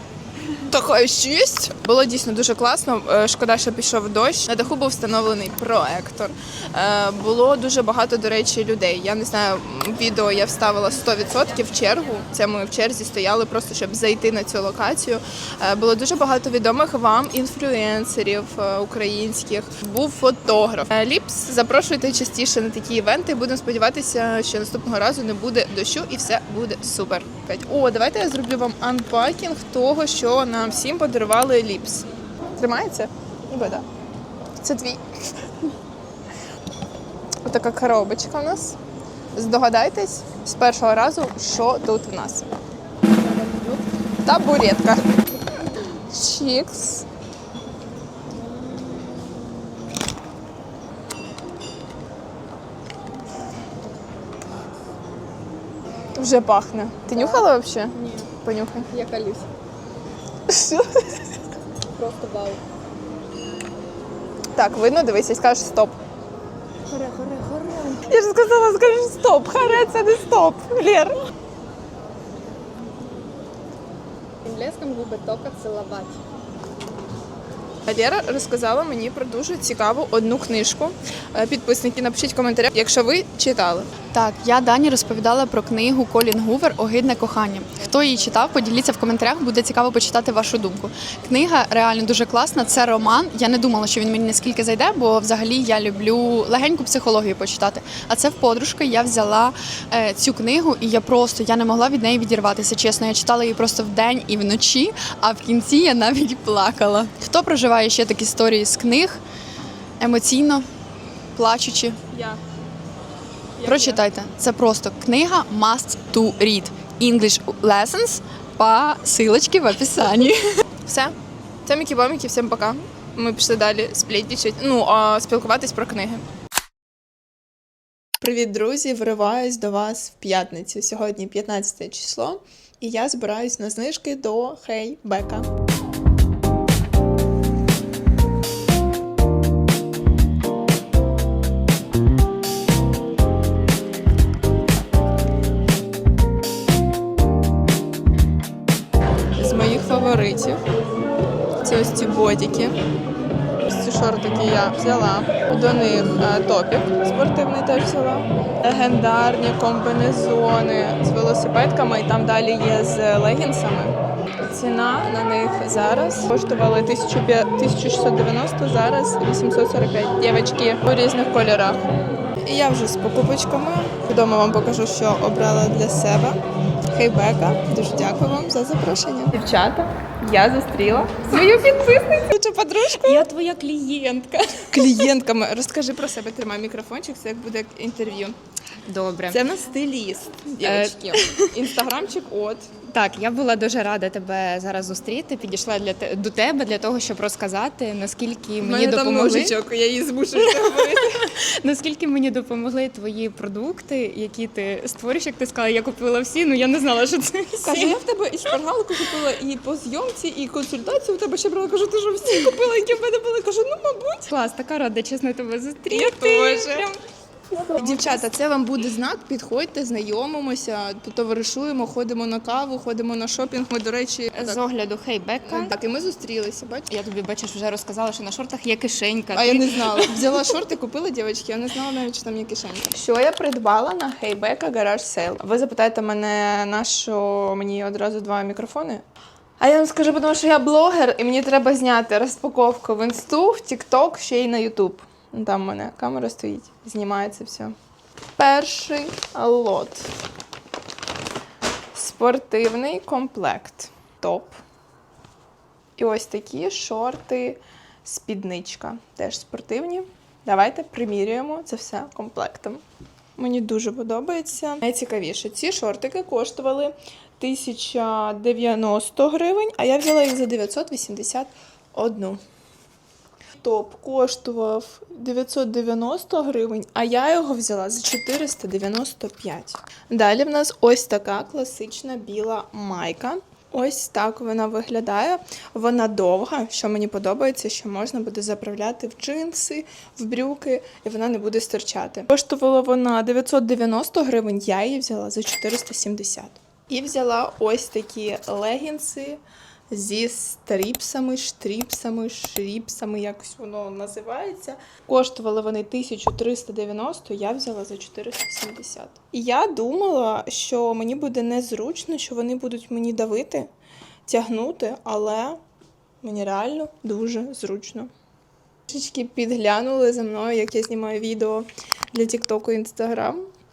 Така честь. Було дійсно дуже класно. Е, Шкода, що пішов дощ. На даху був встановлений проектор. Е, Було дуже багато, до речі, людей. Я не знаю, відео я вставила 100% в чергу. Це ми в черзі стояли просто, щоб зайти на цю локацію. Е, Було дуже багато відомих вам інфлюенсерів українських. Був фотограф. Ліпс, запрошуйте частіше на такі івенти. Будемо сподіватися, що наступного разу не буде дощу і все буде супер. О, давайте я зроблю вам анпакінг того, що нам всім подарували Ліпс. Тримається? Ніби да. Це твій. Отака коробочка у нас. Здогадайтесь з першого разу, що тут в нас. Табуретка. Чікс. Вже пахне. Ти нюхала взагалі? Ні, Понюхай. я калюсь. Що? Просто вау. Так, видно, дивись, і скажеш стоп. Харе, харе, харе. Я ж сказала, скажи стоп. Харе, це не стоп. Лєр. інглеском губи тока цілувати. Лєра розказала мені про дуже цікаву одну книжку. Е, Підписники, напишіть в коментарях, якщо ви читали. Так, я Дані розповідала про книгу Колін Гувер Огидне кохання. Хто її читав, поділіться в коментарях, буде цікаво почитати вашу думку. Книга реально дуже класна. Це роман. Я не думала, що він мені наскільки зайде, бо взагалі я люблю легеньку психологію почитати. А це в подружки я взяла е, цю книгу, і я просто я не могла від неї відірватися. Чесно, я читала її просто вдень і вночі, а в кінці я навіть плакала. Хто проживає ще такі історії з книг емоційно, плачучи? Я. Прочитайте, це просто книга must to read. English lessons по силочці в описанні. Все. Це Мікі Боміки, всім пока. Ми пішли далі сплітнічати, ну, а спілкуватись про книги. Привіт, друзі! Вриваюсь до вас в п'ятницю. Сьогодні 15 число, і я збираюсь на знижки до Хей Бека. Бодіки. Ці шортики я взяла. До них е, топік спортивний теж взяла. Легендарні комбінезони з велосипедками, і там далі є з легінсами. Ціна на них зараз коштували 1500 1690, зараз 845 дівчатки у різних кольорах. І я вже з покупочками. Вдома вам покажу, що обрала для себе. Хейбека. Дуже дякую вам за запрошення. Дівчата, я зустріла свою підписницю чи подружку. Я твоя клієнтка. Клієнтка, Розкажи про себе, тримай мікрофончик, це як буде інтерв'ю. Добре. Це в нас стиліст, дівчатки. Інстаграмчик от. Так, я була дуже рада тебе зараз зустріти. Підійшла для те до тебе для того, щоб розказати, наскільки В мені мене там ножичок, я її змушую говорити. Наскільки мені допомогли твої продукти, які ти створюєш, як ти сказала, я купила всі. Ну я не знала, що це всі. Каже, я в тебе і шпаргалку купила, і по зйомці, і консультацію в тебе ще брала. Кажу, ти ж всі купила, які в мене були. Кажу, ну мабуть. Клас, така рада, чесно тебе зустріти. Я теж. Прям Дівчата, це вам буде знак. Підходьте, знайомимося, товаришуємо, ходимо на каву, ходимо на шопінг. Ми, до речі, з огляду хейбека. так і ми зустрілися. Бачиш? Я тобі бачиш, вже розказала, що на шортах є кишенька. А Ти- я не знала. Взяла шорти, купила дівчатки, я не знала навіть, що там є кишенька. Що я придбала на Хейбека Garage Sale? Ви запитаєте мене, на що мені одразу два мікрофони? А я вам скажу, тому що я блогер, і мені треба зняти розпаковку в інсту, в TikTok, ще й на YouTube. Ну, Там в мене камера стоїть, знімається все. Перший лот. Спортивний комплект. Топ. І ось такі шорти, спідничка. Теж спортивні. Давайте примірюємо це все комплектом. Мені дуже подобається. Найцікавіше, ці шортики коштували 1090 гривень, а я взяла їх за 981. Топ коштував 990 гривень, а я його взяла за 495. Далі в нас ось така класична біла майка. Ось так вона виглядає. Вона довга, що мені подобається, що можна буде заправляти в джинси, в брюки, і вона не буде стирчати. Коштувала вона 990 гривень, я її взяла за 470. І взяла ось такі легінси зі стріпсами, штріпсами, шріпсами, якось воно називається. Коштували вони 1390, я взяла за 470. І я думала, що мені буде незручно, що вони будуть мені давити, тягнути, але мені реально дуже зручно. Трішечки підглянули за мною, як я знімаю відео для Тіктоку і Інстаграм.